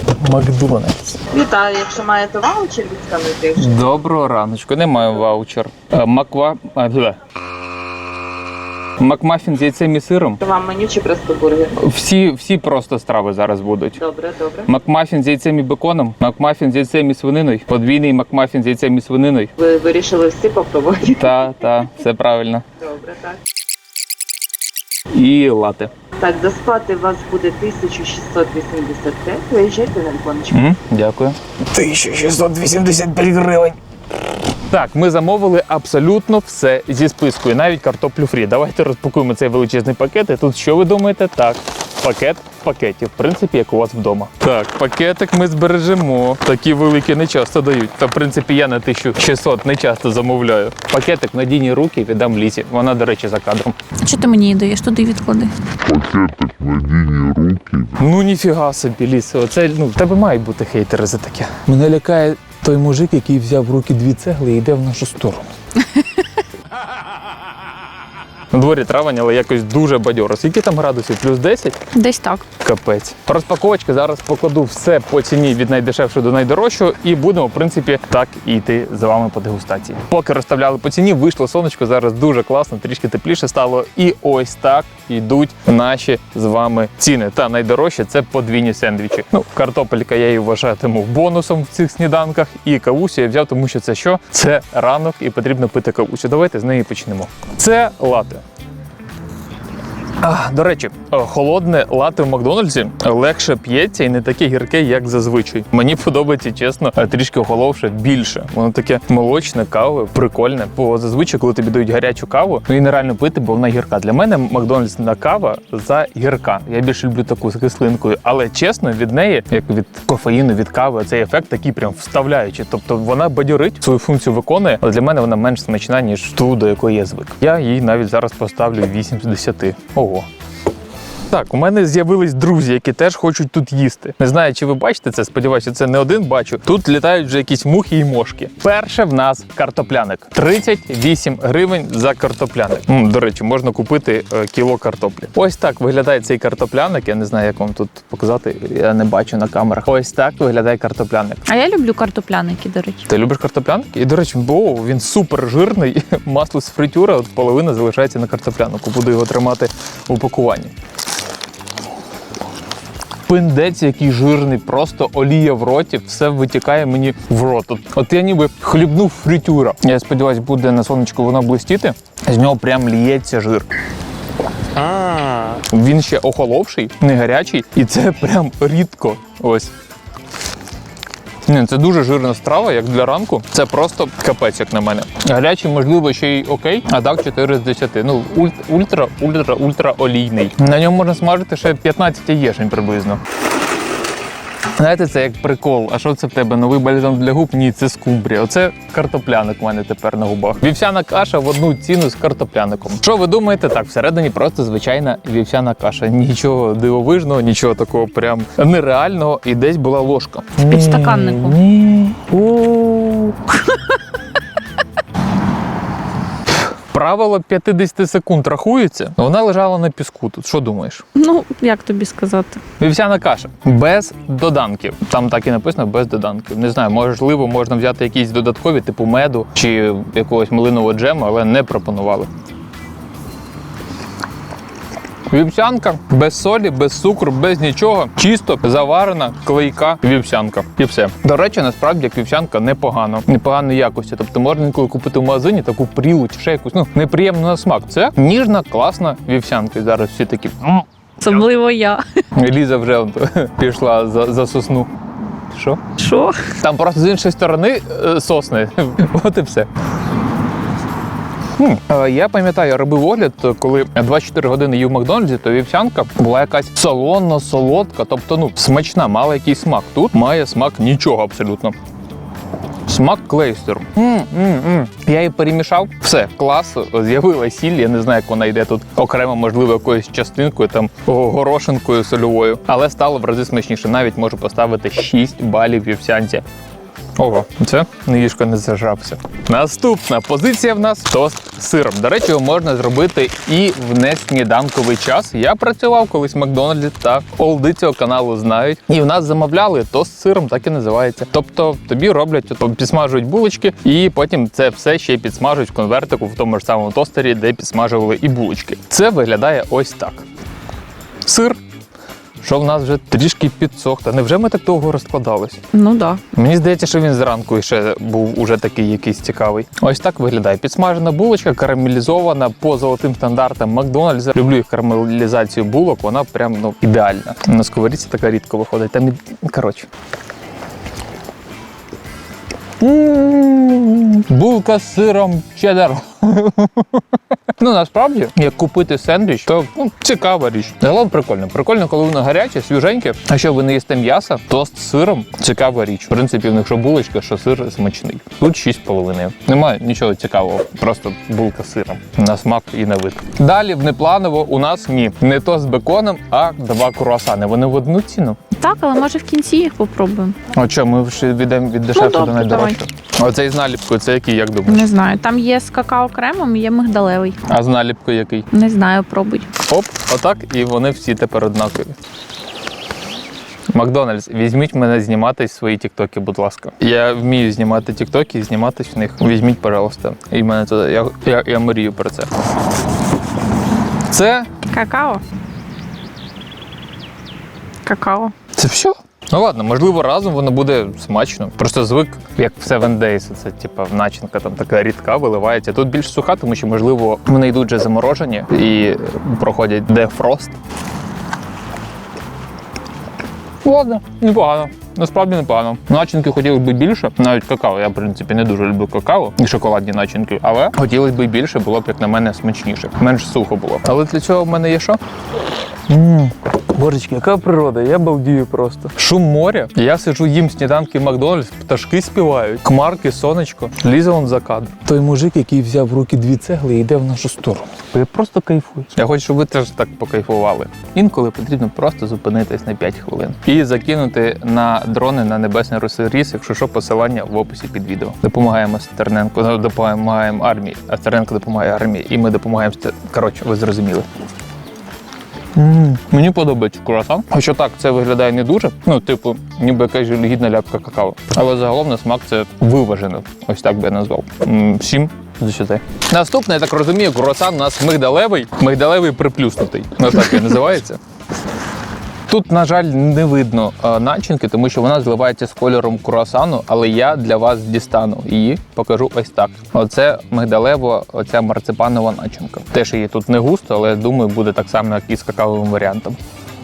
Макдональдс. Вітаю, якщо маєте ваучер відскануйте. Доброго раночку, не маю ваучер. Е, Маква. Макмафін з яйцем і сиром. Вам меню чи просто бургер? Всі, всі просто страви зараз будуть. Добре, добре. Макмафін з яйцем і беконом, макмафін з яйцем і свининою, подвійний макмафін з яйцем і свининою. Ви вирішили всі попробувати? Та, та, все правильно. Добре, так. І лати. Так, до сплати у вас буде 1685. Виїжджайте на віконечко. Дякую. 1685 гривень. Так, ми замовили абсолютно все зі спискою, навіть картоплю фрі. Давайте розпакуємо цей величезний пакет. І тут що ви думаєте? Так, пакет в пакеті, в принципі, як у вас вдома. Так, пакетик ми збережемо. Такі великі не часто дають. Та в принципі я на 1600 не часто замовляю. Пакетик в надійні руки віддам лісі. Вона, до речі, за кадром. Що ти мені її даєш? Туди відклади. пакетик в надійні руки. Ну ніфіга собі, ліс. Оце ну в тебе мають бути хейтери за таке. Мене лякає той мужик, який взяв в руки дві цегли йде в нашу сторону. На дворі травень, але якось дуже бадьоро. Скільки там градусів? Плюс 10? Десь так. Капець. Розпаковочка зараз покладу все по ціні від найдешевшого до найдорожчого, і будемо, в принципі, так і йти з вами по дегустації. Поки розставляли по ціні, вийшло сонечко. Зараз дуже класно, трішки тепліше стало. І ось так йдуть наші з вами ціни. Та найдорожче це подвійні сендвічі. Ну, картопелька я її вважатиму бонусом в цих сніданках. І кавусю я взяв, тому що це що? Це ранок і потрібно пити кавусю. Давайте з неї почнемо. Це лате. До речі, холодне лате в Макдональдсі легше п'ється і не таке гірке, як зазвичай. Мені подобається, чесно, е, трішки охоловше більше. Воно таке молочне, каве, прикольне. Бо зазвичай, коли тобі дають гарячу каву, ну і нереально пити, бо вона гірка. Для мене Макдональдсна кава за гірка. Я більше люблю таку з кислинкою, але чесно, від неї, як від кофеїну, від кави, цей ефект такий прям вставляючий. Тобто вона бадьорить свою функцію виконує, але для мене вона менш смачна, ніж ту, до якої я звик. Я їй навіть зараз поставлю 8 з 10. Ого. favor. Так, у мене з'явились друзі, які теж хочуть тут їсти. Не знаю, чи ви бачите це. Сподіваюся, це не один бачу. Тут літають вже якісь мухи і мошки. Перше в нас картопляник. 38 гривень за картопляник. М, до речі, можна купити е, кіло картоплі. Ось так виглядає цей картопляник. Я не знаю, як вам тут показати. Я не бачу на камерах. Ось так виглядає картопляник. А я люблю картопляники, до речі. Ти любиш картопляник? І до речі, бо він супер жирний. Масло з фритюра, от половина залишається на картоплянику. Буду його тримати у пакуванні. Пиндець, який жирний, просто олія в роті, все витікає мені в рот. От, от я ніби хлібнув фритюра. Я сподіваюся, буде на сонечку воно блистіти. З нього прям ліється жир. Він ще охоловший, не гарячий, і це прям рідко. Ось. Ні, це дуже жирна страва, як для ранку. Це просто капець, як на мене. Гарячий, можливо, ще й окей, а так 4 з 10. Ну, ультра, ультра, ультра, ультра олійний. На ньому можна смажити ще 15 яєшень приблизно. Знаєте, це як прикол. А що це в тебе? Новий бальзам для губ? Ні, це скумбрія. Оце картопляник у мене тепер на губах. Вівсяна каша в одну ціну з картопляником. Що ви думаєте? Так, всередині просто звичайна вівсяна каша. Нічого дивовижного, нічого такого прям нереального. І десь була ложка. В підстаканнику. Ні. О. Правило 50 секунд рахується. Вона лежала на піску. Тут що думаєш? Ну, як тобі сказати? Вівсяна каша без доданків. Там так і написано без доданків. Не знаю, можливо, можна взяти якісь додаткові, типу меду чи якогось малинового джему, але не пропонували. Вівсянка без солі, без цукру, без нічого. Чисто заварена клейка вівсянка. І все. До речі, насправді як вівсянка непогано, непоганої якості. Тобто можна інколи купити в магазині таку прілу чи ще якусь ну неприємну на смак. Це ніжна, класна вівсянка. І зараз всі такі. Особливо я. Ліза вже пішла за, за сосну. Що? Що? Там просто з іншої сторони е, сосни. От і все. Хм. Е, Я пам'ятаю, я робив огляд, коли 24 години їв в Макдональдсі, то вівсянка була якась солоно, солодка, тобто ну смачна, мала якийсь смак. Тут має смак нічого абсолютно. Смак клейстеру. М-м-м. Я її перемішав. Все, клас. З'явилася сіль. Я не знаю, як вона йде тут окремо, можливо, якоюсь частинкою, там горошинкою сольовою. Але стало в рази смачніше. Навіть можу поставити 6 балів вівсянці. Ого, це Неїшка не зажрався. Наступна позиція в нас тост з сиром. До речі, його можна зробити і в несніданковий час. Я працював колись в Макдональдсі, так олди цього каналу знають. І в нас замовляли тост з сиром, так і називається. Тобто тобі роблять, підсмажують булочки, і потім це все ще підсмажують в конвертику в тому ж самому тостері, де підсмажували і булочки. Це виглядає ось так. Сир. Що в нас вже трішки підсох. Та невже ми так довго розкладались? Ну да. Мені здається, що він зранку ще був уже такий якийсь цікавий. Ось так виглядає. Підсмажена булочка, карамелізована по золотим стандартам Макдональдса. Люблю їх карамелізацію булок, вона прям ну ідеальна. На сковорідці така рідко виходить. Там і- коротше. Булка з сиром чеддер. Ну насправді, як купити сендвіч, то ну, цікава річ. Загалом прикольно. Прикольно, коли воно гаряче, свіженьке. А що ви не їсте м'яса, тост з сиром цікава річ. В принципі, в них що булочка, що сир смачний. Тут 6,5. Немає нічого цікавого, просто булка з сиром. На смак і на вид. Далі внепланово у нас ні. Не то з беконом, а два круасани. Вони в одну ціну. Так, але може в кінці їх попробуємо. А що, ми вже відемо від дешевшого до добре, найдорожчого? Оцей з наліпкою, це який, як думаєш? Не знаю. Там є з какао кремом, є мигдалевий. А з наліпкою який? Не знаю, пробуй. Оп, отак, і вони всі тепер однакові. Макдональдс, візьміть мене знімати свої тіктоки, будь ласка. Я вмію знімати тіктоки і зніматись в них. Візьміть, пожалуйста. І мене туди. Я, я, я мрію про це. Це. Какао. Какао. Це все? Ну ладно, можливо, разом воно буде смачно. Просто звик, як в Seven Days, це типа начинка там така рідка виливається. Тут більш суха, тому що, можливо, вони йдуть вже заморожені і проходять дефрост. Ладно, непогано. Насправді непогано. Начинки хотілося б більше, навіть какао. Я, в принципі, не дуже люблю какао і шоколадні начинки, але хотілося б більше, було б, як на мене, смачніше. Менш сухо було. Але для цього в мене є що? Ммм, Божечки, яка природа, я балдію просто. Шум моря. Я сиджу їм сніданки в Макдональдс, пташки співають, хмарки, сонечко. Лізе он за кадр. Той мужик, який взяв в руки дві цегли і йде в нашу сторону. Я просто кайфую. Я хочу, щоб ви теж так покайфували. Інколи потрібно просто зупинитись на 5 хвилин і закинути на дрони на небесний росеріс, якщо що, посилання в описі під відео. Допомагаємо Стерненку, ну, допомагаємо армії, а Стерненко допомагає армії, і ми допомагаємо Стер- Коротше, ви зрозуміли. М, Мені подобається круасан. Хоча так, це виглядає не дуже. Ну, типу, ніби якась жалюгідна ляпка какао. Але загалом на смак це виважено. Ось так би я назвав. Сім з 10. Наступне, я так розумію, круасан у нас мигдалевий, мигдалевий приплюснутий. Ось так він називається. Тут, на жаль, не видно е, начинки, тому що вона зливається з кольором круасану, але я для вас дістану її, покажу ось так. Оце мигдалево, оця марципанова начинка. Теж її тут не густо, але думаю, буде так само, як і з какавовим варіантом.